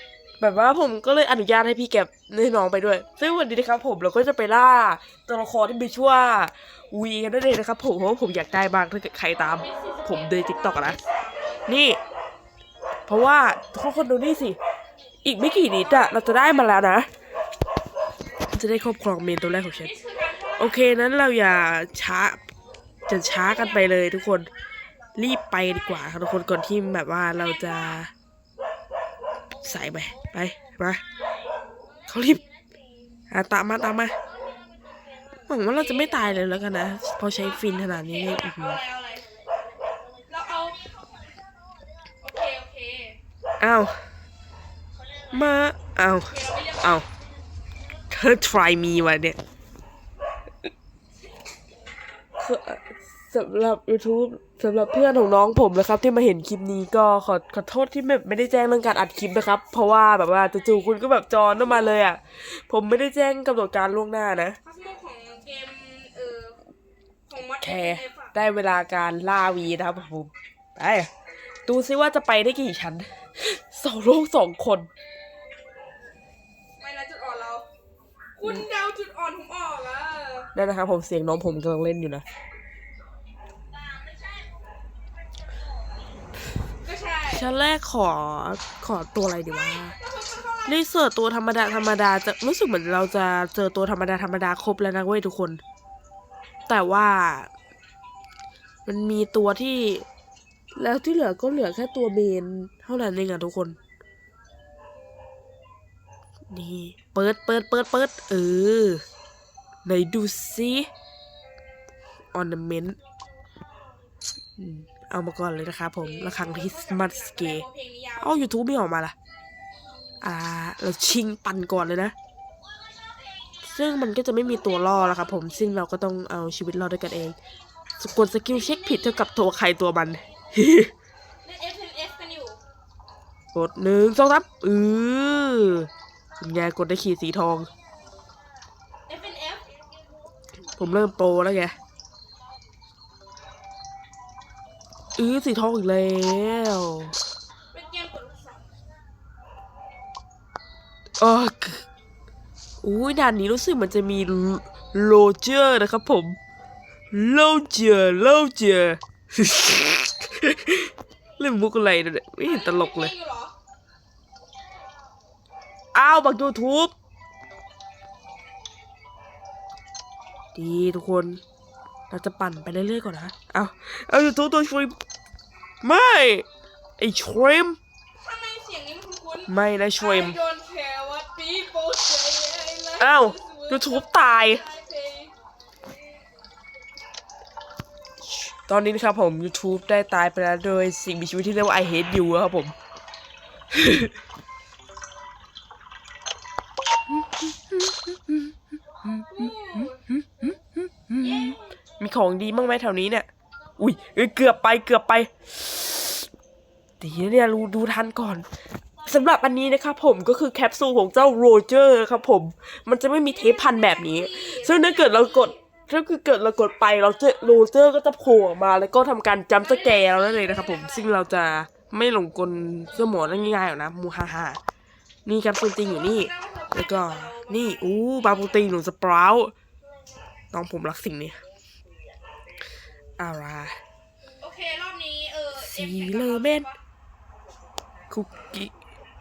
แบบว่าผมก็เลยอนุญาตให้พี่แก็บให้น้องไปด้วย ซึ่งวันนี้นะครับผมเราก็จะไปล่าตัวละครที่มีชื่อว่าวีกันนั่นเองนะครับผมเพราะว่าผมอยากได้บ้างถ้าเกิดใครตาม ผมในทิกตอกนะ นี่ เพราะว่าทุกคนดูนี่สิ อีกไม่กี่นิดอะเราจะได้มาแล้วนะ จะได้ครอบครองเมนตัวแรกของฉัน โอเคนั้นเราอย่าช้าจะช้ากันไปเลยทุกคนรีบไปดีกว่าทุกคนก่อนที่แบบว่าเราจะใส่ไปไปมาเขารีบอะตามมาตามมาหวังว่าเราจะไม่ตายเลยแล้วกันนะพราะใช้ฟินขนาดนี้เนี่ย อ้าวมาอ้าวโอเคเราไม่เรียกอ้าวเธอ try me วะเนี่ยคือสำหรับ YouTube สำหรับเพื่อนของน้องผมนะครับ ที่มาเห็นคลิปนี้ก็ขอขอโทษที่แบบไม่ได้แจ้งเรื่องการอัดคลิปนะครับ เพราะว่าแบบว่าจู่ๆคุณก็แบบจอนเข้ามาเลยอะ ผมไม่ได้แจ้งกำหนดการล่วงหน้านะพัสโมของเกมเอ่อของมอดแคเอร์ฟอะได้เวลาการล่าวีนะครับผมไปดูซิว่าจะไปได้กี่ชั้น สองโลกสองคน ไม่นะจุดอ่อนเรา คุณเดาจุดอ่อนผมออกอะนั่นนะครับผมเสียงน้องผมกำลังเล่นอยู่นะ ก็ใช่ชั้นแรกขอขอตัวอะไรดีวะนี่เสิร์ชตัวธรรมดาธรรมดาจะรู้สึกเหมือนเราจะเจอตัวธรรมดาธรรมดาครบแล้วนะเว้ยทุกคน แต่ว่า มันมีตัวที่ แล้วที่เหลือก็เหลือแค่ตัวเมนเท่านั้นเองอะทุกคน นี่เปิดเปิดเปิดเปิดเออไหนดูซิ ornament อืมเอามาก่อนเลยนะครับผมระฆังคริสต์มาสเกเพลงนี้ยาวเอ้า YouTube ไม่ออกมาล่ะ อ่า เราชิงปั่นก่อนเลยนะ ซึ่งมันก็จะไม่มีตัวล่อแล้วครับผม ซึ่งเราก็ต้องเอาชีวิตรอดด้วยกันเอง สกดสกิลเช็คผิดเท่ากับตัวใครตัวมัน กดหนึ่งสองสามอือเป็นไงกดได้ขีดสีทอง F N F ผมเริ่มโปรแล้วไงอือสีทองอีกแล้วเป็นเกมกดลูกศรเอออุ้ยด่านนี้รู้สึกมันจะมีโลเจอร์นะครับผมโลเจอร์โลเจอร์ เรื่องมุกอะไรเนี่ยไม่เห็นตลกเลยพงอยู่หรออ้าวบักยูทูบดีทุกคนเราจะปั่นไปเรื่อยๆก่อนนะ เอาเอายูทูบตัวชริมไม่ ไอชริมทำไมเสียงนี้มันคุ้นๆไม่นะชริม I don't care what people say I like อ้าว this ยู word ทูบตาย ตอนนี้นะครับผม YouTube ได้ตายไปแล้วโดยสิ่งมีชีวิตที่เรียกว่า I hate you ครับผม มีของดีบ้างไหมแถวนี้เนี่ย อุ้ยเกือบไปเกือบไปดีนะเนี่ยรู้ดูทันก่อนสำหรับอันนี้นะครับผมก็คือแคปซูลของเจ้าโรเจอร์ครับผม มันจะไม่มีเทปพันแบบนี้ ซึ่งถ้าเกิดเรากด ถ้าเกิดเรากดไปเราจะโรเจอร์ก็จะโผล่ออกมา แล้วก็ทำการจัมป์สแกร์เรานั่นเองนะครับผมซึ่งเราจะไม่หลงกลเสื้อหมอนง่ายๆหรอกนะมูฮ่าฮ่านี่แคปซูลจริงอยู่นี่ แล้วก็นี่อู้บาบูตีหนูสปราวน้องผมรักสิ่งนี้เอาล่ะโอเครอบนี้เออสีเลอเมนคุกกี้